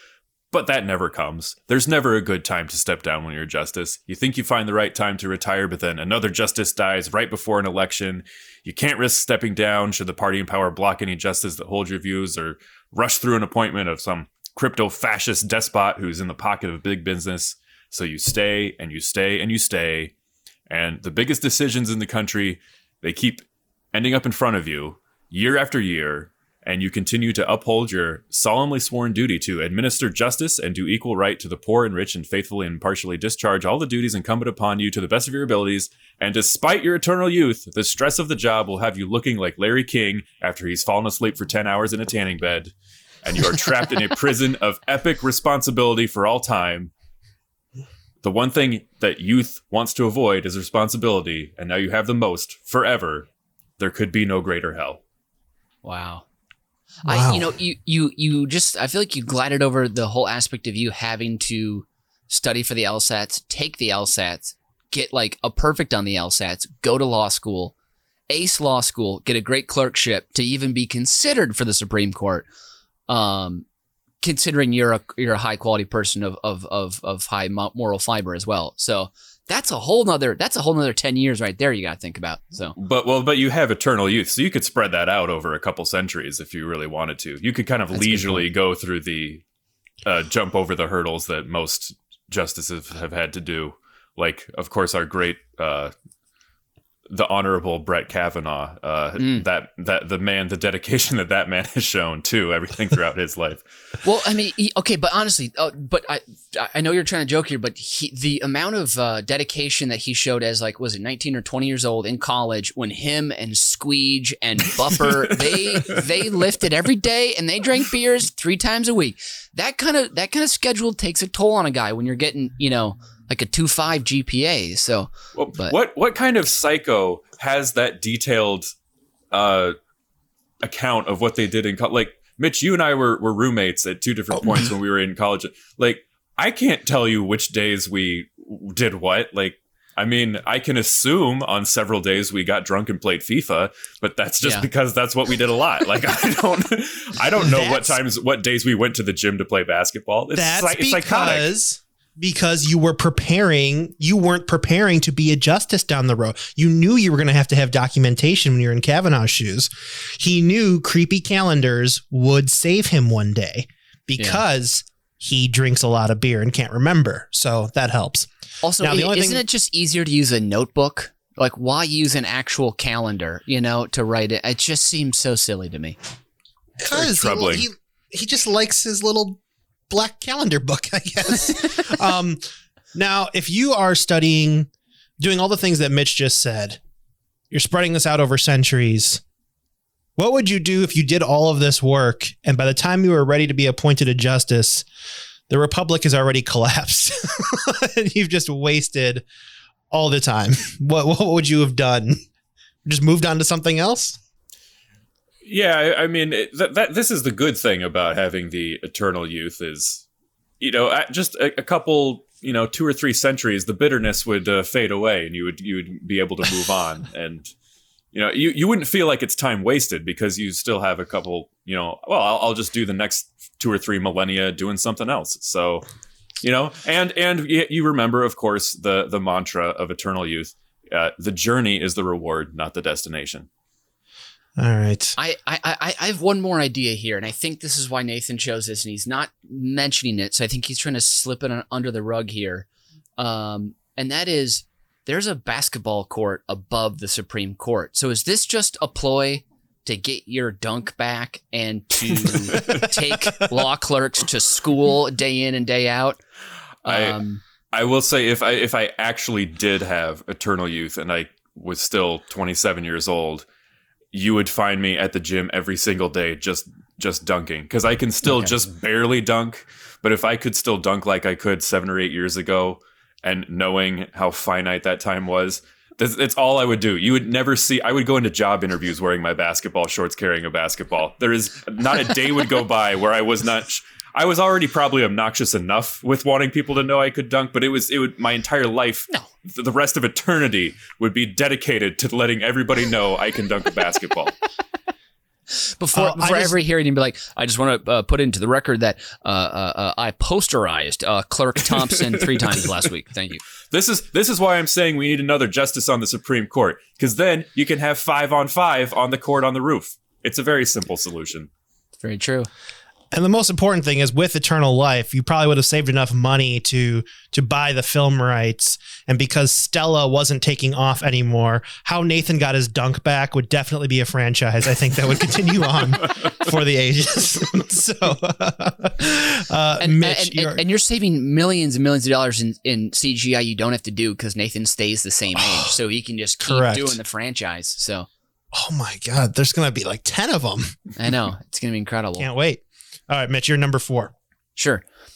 But that never comes. There's never a good time to step down when you're a justice. You think you find the right time to retire, but then another justice dies right before an election. You can't risk stepping down should the party in power block any justice that holds your views or rush through an appointment of some crypto fascist despot who's in the pocket of big business. So you stay and you stay and you stay. And the biggest decisions in the country, they keep ending up in front of you year after year. And you continue to uphold your solemnly sworn duty to administer justice and do equal right to the poor and rich and faithfully and impartially discharge all the duties incumbent upon you to the best of your abilities. And despite your eternal youth, the stress of the job will have you looking like Larry King after he's fallen asleep for 10 hours in a tanning bed. And you are trapped in a prison of epic responsibility for all time. The one thing that youth wants to avoid is responsibility, and now you have the most forever. There could be no greater hell. Wow. Wow. I, you know, you, you, you just, I feel like you glided over the whole aspect of you having to study for the LSATs, take the LSATs, get like a perfect on the LSATs, go to law school, ace law school, get a great clerkship to even be considered for the Supreme Court. Um, considering you're a, you're a high quality person of, of, of, of high moral fiber as well. So that's a whole nother, that's a whole nother 10 years right there. You got to think about. So But well, but you have eternal youth, so you could spread that out over a couple centuries if you really wanted to. You could kind of That's leisurely go through the uh, jump over the hurdles that most justices have had to do. Like, of course, our great uh, the honorable Brett Kavanaugh. Uh, Mm. That that the man, the dedication that that man has shown to everything throughout his life. Well, I mean, he, okay, but honestly, uh, but I, I know you're trying to joke here, but he, the amount of uh, dedication that he showed as like, was it 19 or 20 years old in college when him and Squeege and Buffer they they lifted every day and they drank beers three times a week. That kind of that kind of schedule takes a toll on a guy when you're getting you know like a two five GPA. So Well, what what kind of psycho has that detailed uh, account of what they did in college? Like Mitch, you and I were were roommates at two different points when we were in college. Like I can't tell you which days we did what. Like I mean, I can assume on several days we got drunk and played FIFA, but that's just Yeah. because that's what we did a lot. Like I don't, I don't know what times, what days we went to the gym to play basketball. It's, That's psy- it's psychotic. because because you were preparing. You weren't preparing to be a justice down the road. You knew you were going to have to have documentation when you're in Kavanaugh's shoes. He knew creepy calendars would save him one day because he drinks a lot of beer and can't remember. So that helps. Also, Now, isn't thing- it just easier to use a notebook? Like, why use an actual calendar, you know, to write it? It just seems so silly to me. Because troubling. he, he just likes his little black calendar book, I guess. um, now, if you are studying, doing all the things that Mitch just said, you're spreading this out over centuries. What would you do if you did all of this work and by the time you were ready to be appointed a justice, the republic has already collapsed and you've just wasted all the time? What what would you have done? Just moved on to something else? Yeah, I, I mean, it, that, that this is the good thing about having the eternal youth is, you know, just a, a couple, you know, two or three centuries, the bitterness would uh, fade away, and you would you would be able to move on, and you know, you you wouldn't feel like it's time wasted because you still have a couple, you know, well, I'll, I'll just do the next two or three millennia doing something else. So, you know, and and you remember, of course, the the mantra of eternal youth: uh, the journey is the reward, not the destination. All right. I, I, I, I have one more idea here, and I think this is why Nathan chose this, and he's not mentioning it, so I think he's trying to slip it under the rug here. Um, and that is, there's a basketball court above the Supreme Court. So is this just a ploy to get your dunk back and to take law clerks to school day in and day out? I- Um, I will say if I if I actually did have eternal youth and I was still 27 years old, you would find me at the gym every single day just just dunking because I can still Okay. just barely dunk, but if I could still dunk like I could 7 or 8 years ago and knowing how finite that time was, that's, that's all I would do. You would never see I would go into job interviews wearing my basketball shorts carrying a basketball. There is not a day would go by where I was not sh- I was already probably obnoxious enough with wanting people to know I could dunk, but it was it would my entire life, No. th- the rest of eternity would be dedicated to letting everybody know I can dunk a basketball. Before, I before just- every hearing, you'd be like, I just want to uh, put into the record that uh, uh, uh, I posterized uh, Clerk Thompson three times last week. Thank you. This is this is why I'm saying we need another justice on the Supreme Court because then you can have five on five on the court on the roof. It's a very simple solution. Very true. And the most important thing is with Eternal Life, you probably would have saved enough money to to buy the film rights. And because Stella wasn't taking off anymore, how Nathan got his dunk back would definitely be a franchise. I think that would continue on for the ages. so, uh, And, Mitch, and, you're- and, and you're saving millions and millions of dollars in, in CGI you don't have to do because Nathan stays the same age. So he can just keep Correct. doing the franchise. So oh my God, there's going to be like 10 of them. I know. It's going to be incredible. Can't wait. All right, Mitch, you're number four. Sure.